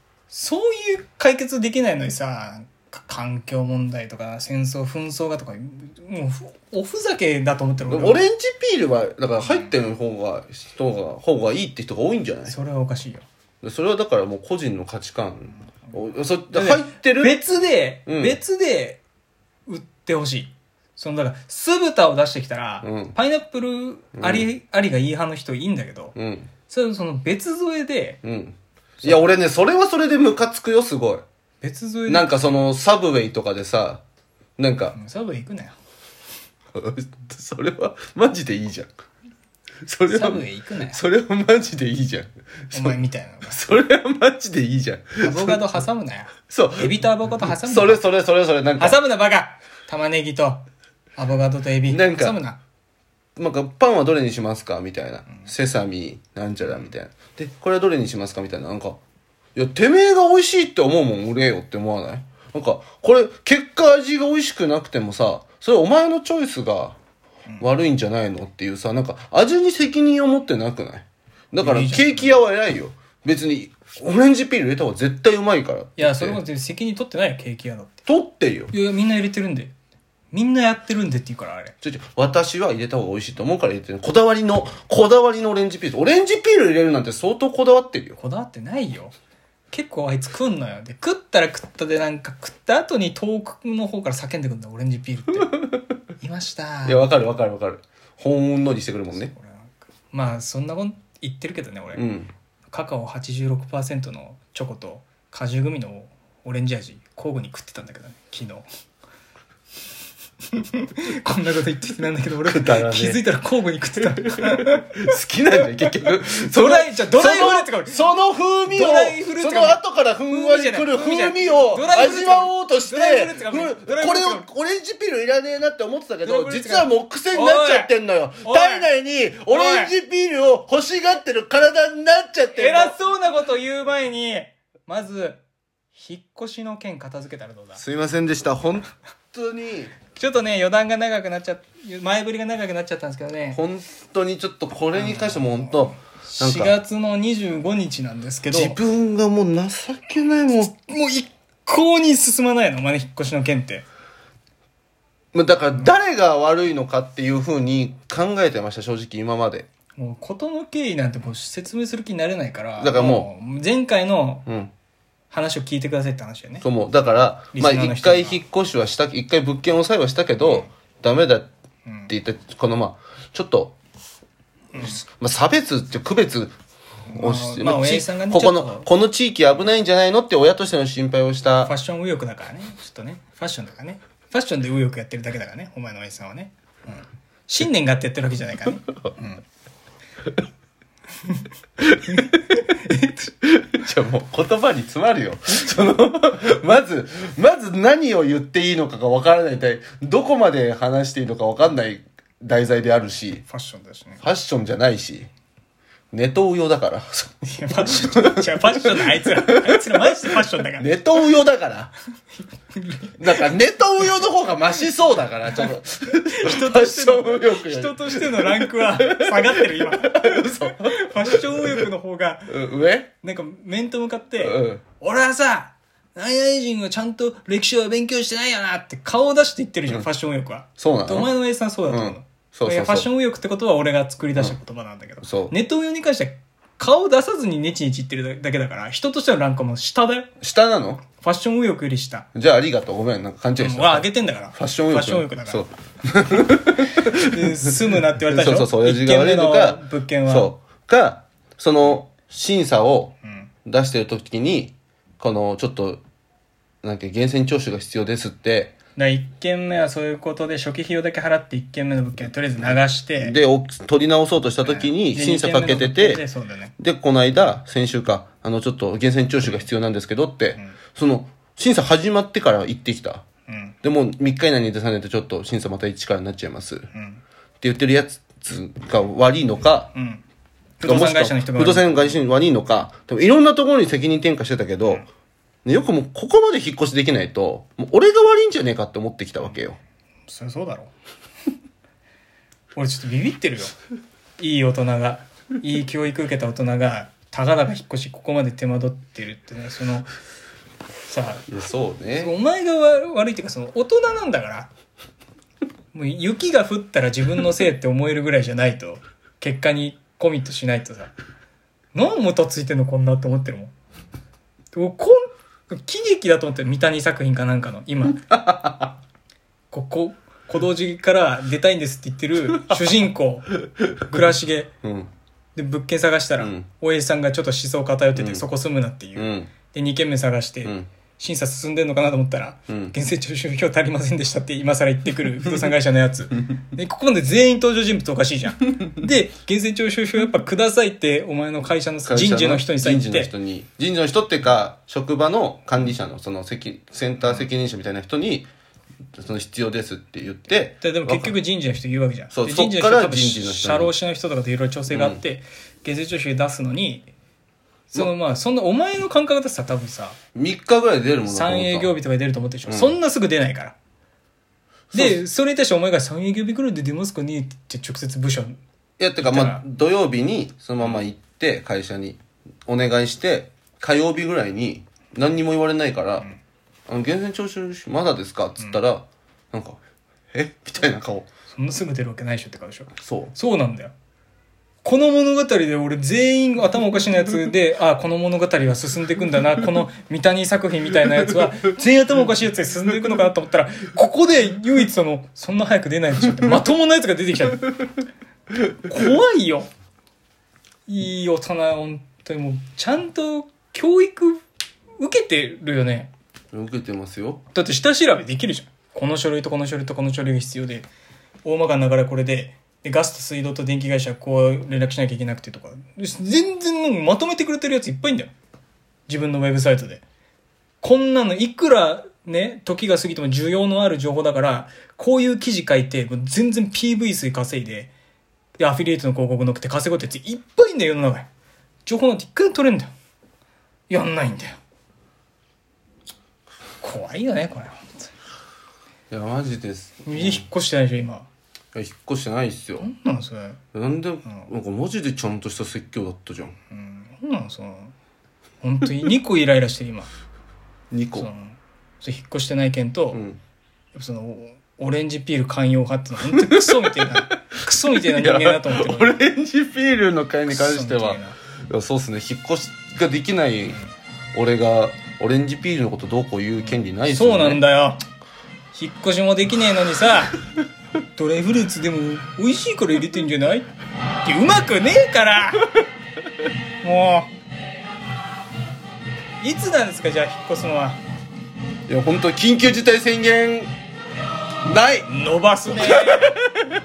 そういう解決できないのにさか環境問題とか戦争紛争がとかもうふおふざけだと思ってるはオレンジピールは、だから入ってる方が、人が、方がいいって人が多いんじゃないそれはおかしいよそれはだからもう個人の価値観。おそだって入ってる別で、うん別で売ってほしいそのだから酢豚を出してきたら、うんパイナップルあり,、ありがいい派の人いいんだけど、うん。それはその別添えで、うん。いや、俺ね、それはそれでムカつくよ、すご別添えい。で。なんかその、サブウェイとかでさ、なんか、 うんサブウェイ行くなよ。それは、マジでいいじゃん。それサはブウ、ェイ行くなよ。それはマジでいいじゃん。お前みたいなのが。それはマジでいいじゃん。アボカド挟むなよ。そう。エビとアボカド挟むな。それそれそれそれ、なんか、挟むな、バカ玉ねぎと、アボカドとエビ。なんか挟むな。なんかパンはどれにしますかみたいな、セサミなんちゃらみたいなでこれはどれにしますかみたいななんかいやてめえが美味しいって思うもん売れよって思わないなんかこれ結果味が美味しくなくてもさそれお前のチョイスが悪いんじゃないのっていうさ、なんか味に責任を持ってなくないだからいケいじゃんーキ屋は偉いよ。別に、オレンジピール入れた方が絶対うまいからってい言やって。それこそ責任取ってないよケーキ屋だって取ってよ。いやみんな入れてるんでみんなやってるんでって言うからあれちょちょ、私は入れた方が美味しいと思うから入れてる。こだわりの、こだわりのオレンジピール。オレンジピール入れるなんて相当こだわってるよ。こだわってないよ結構あいつ食んのよで食ったら食ったでなんか食った後に遠くの方から叫んでくんだオレンジピールっ ていましたいや、わかるわかるわかる。ほんのりしてくるもんね。俺なんかまあそんなこと言ってるけどね俺、うん。カカオ86%のチョコと果汁グミのオレンジ味交互に食ってたんだけどね昨 日こんなこと言ってきてなんだけど俺気くだらねえづいたら交互に食ってた 好きなんだよ、結 局。ドライじゃドライフルーツかそのその風味をドライフルーツそかの後からふんわりくる風味風じゃない味をドライフ味ルーツかわおうとしてドライフルーツかふんドライフこれルーツをかオレンジピールいらねえなって思ってたけドライどフルーツ実かはもう癖になっちゃってんのよおいおい体内にオレンジピールを欲しがってる体になっちゃってる偉そうなこと言う前にまず引っ越しの件片付けたらどうだすいませんでした本当にちょっとね余談が長くなっちゃっ前振りが長くなっちゃったんですけどね本当にちょっとこれに関しても本当なん4か月の25日なんですけど自分がもう情けないもんもう一向に進まないのまね引っ越しの件ってまあだから誰が悪いのかっていうふうに考えてました正直今までもう事の経緯なんてもう説明する気になれないからだからもう前回のうん話を聞いてくださいって話だよねそうもうだから、リスまナあ、ーの人が一回引っ越しはした、一回物件を抑えはしたけど、ダメだって言って、このまあ、ちょっと、まあ、差別って区別をして、まあまあち親父さんがねここちょっのと、この地域危ないんじゃないのって親としての心配をしファッた。ション右翼だからねちょっとねファッションだからねファッションで右翼やってるだけだからねお前の親父さんはね、うん、信念があってやってるわけじゃないからね、うん、 じゃあもう言葉に詰まるよ。 その、まず、まず何を言っていいのかがわからない。でどこまで話していいのかわかんない題材であるし、ファッションだしねファッションじゃないし、ネトウヨだから。 いやファッションじゃあファッションだあいつらあいつらマジでファッションだから、ネトウヨだから。なんかネトウヨの方がマシそうだから、ちょっと。人としてのファッション右翼より人としてのランクは下がってる今ファッション右翼の方がう上なんか面と向かって、うん俺はさ何々人がちゃんと歴史を勉強してないよなって顔を出して言ってるじゃん、ファッション右翼はそうなのでお前の A さんそうだと思うの、うんそうそうそういやファッション右翼ってことは俺が作り出した言葉なんだけど、んそうネット右翼に関しては顔を出さずにネチネチ言ってるだけだから人としてのランクはもう下だよ下なのファッション右翼より下じゃあありがとう。ごめん、なんか勘違いし俺はた。上げてんだからファッションよく。ファッション右翼だからそう。で住むなって言われそたでうそしょう そう、親父が悪いのか一軒目の、物件はそう。か、その、審査をん出してる時に、この、ちょっと、なんか厳選聴取が必要ですって、だから一軒目はそういうことで初期費用だけ払って一軒目の物件をとりあえず流してで、お取り直そうとした時にで審査かけて二軒目の物件てで、そうだねで、この間、先週か、あの、ちょっと、源泉徴収が必要なんですけどって、その、審査始まってから行ってきた。うんでも、3日以内に出さないと、ちょっと、審査また1からになっちゃいます。ってうん言ってるやつが悪いのか、うん不動産会社の人が不動産会社に悪いのか、でもいろんなところに責任転嫁してたけど、ねよくもう、ここまで引っ越しできないと、もう俺が悪いんじゃねえかって思ってきたわけよ。そりゃそうだろ 俺ちょっとビビってるよいい大人がいい教育受けた大人がたかだか引っ越しここまで手間取ってるってねそのさあそうね。お前がわ悪いっていうかその大人なんだからもう雪が降ったら自分のせいって思えるぐらいじゃないと結果にコミットしないとさ何もたついてんのこんなって思ってるもんでもこん喜劇だと思ってる三谷作品かなんかの今ここ小道寺から出たいんですって言ってる主人公倉重うん。で物件探したら、うん大江さんがちょっと思想偏ってて、うんそこ住むなっていう、うん。で2軒目探して、うん。審査進んでんのかなと思ったら、うん厳選徴収票足りませんでしたって今更言って くる不動産会社のやつ。で、ここまで全員登場人物おかしいじゃん。で、厳選徴収票やっぱくださいって、お前の会社の人事の人にさ、言人っ事のて、人に人事の人っていうか職場の管理者のその責センター責任者みたいな人にその必要ですって言ってででも結局人事の人言うわけじゃん。そうでそっ人事からの人多分人事の人に社労士の人とかといろいろ調整があって、厳選徴収票出すのに、そのまあ、そんな、お前の感覚だとさ、多分さ、 3日ぐらいで出るものだと3思った営業日とかで出ると思ってるでしょ。うんそんなすぐ出ないから。でそれに対してお前が「三営業日くらいで出ますかね?」って直接部署いや、てか、行ったらまあ、土曜日にそのまま行って、会社にお願いして、火曜日ぐらいに何にも言われないから、あの、厳選徴収し、まだですかっつったら、なんか、えみたいな顔。そんなすぐ出るわけないでしょって顔でしょそう。そうなんだよこの物語で俺全員頭おかしなやつであこの物語は進んでいくんだなこの三谷作品みたいなやつは全員頭おかしいやつで進んでいくのかなと思ったらここで唯一そのそんな早く出ないでしょってまともなやつが出てきちゃう怖いよいい大人本当にもうちゃんと教育受けてるよね受けてますよ。だって下調べできるじゃんこの書類とこの書類とこの書類が必要で大まかな流れこれででガスと水道と電気会社はこう連絡しなきゃいけなくてとか全然まとめてくれてるやついっぱいいんだよ自分のウェブサイトでこんなのいくらね時が過ぎても需要のある情報だからこういう記事書いてもう全然 PV 数稼いででアフィリエイトの広告乗っけて稼ごうってやついっぱいいんだよ世の中に情報なんて一回も取れんだよやんないんだよ怖いよねこれ本当にいや、マジです。家引っ越してないでしょ今いや引っ越してないっすよなんなんそれなんで、なんかマジでちゃんとした説教だったじゃんなんなんその本当に2個イライラしてる今2そ個のそれ引っ越してない件と、うやっんぱそのオオレンジピール寛容派ってのは本当にクソみたい なクソみたいな人間だと思ってオるレンジピールの回にに関してはいやそうっすね引っ越しができない俺がオレンジピールのことどうこう言う権利ないっすよそねうなんだよ引っ越しもできねえのにさドライフルーツでも美味しいから入れてんじゃないってうまくねえからもういつなんですかじゃあ引っ越すのはいや本当緊急事態宣言ない伸ばすね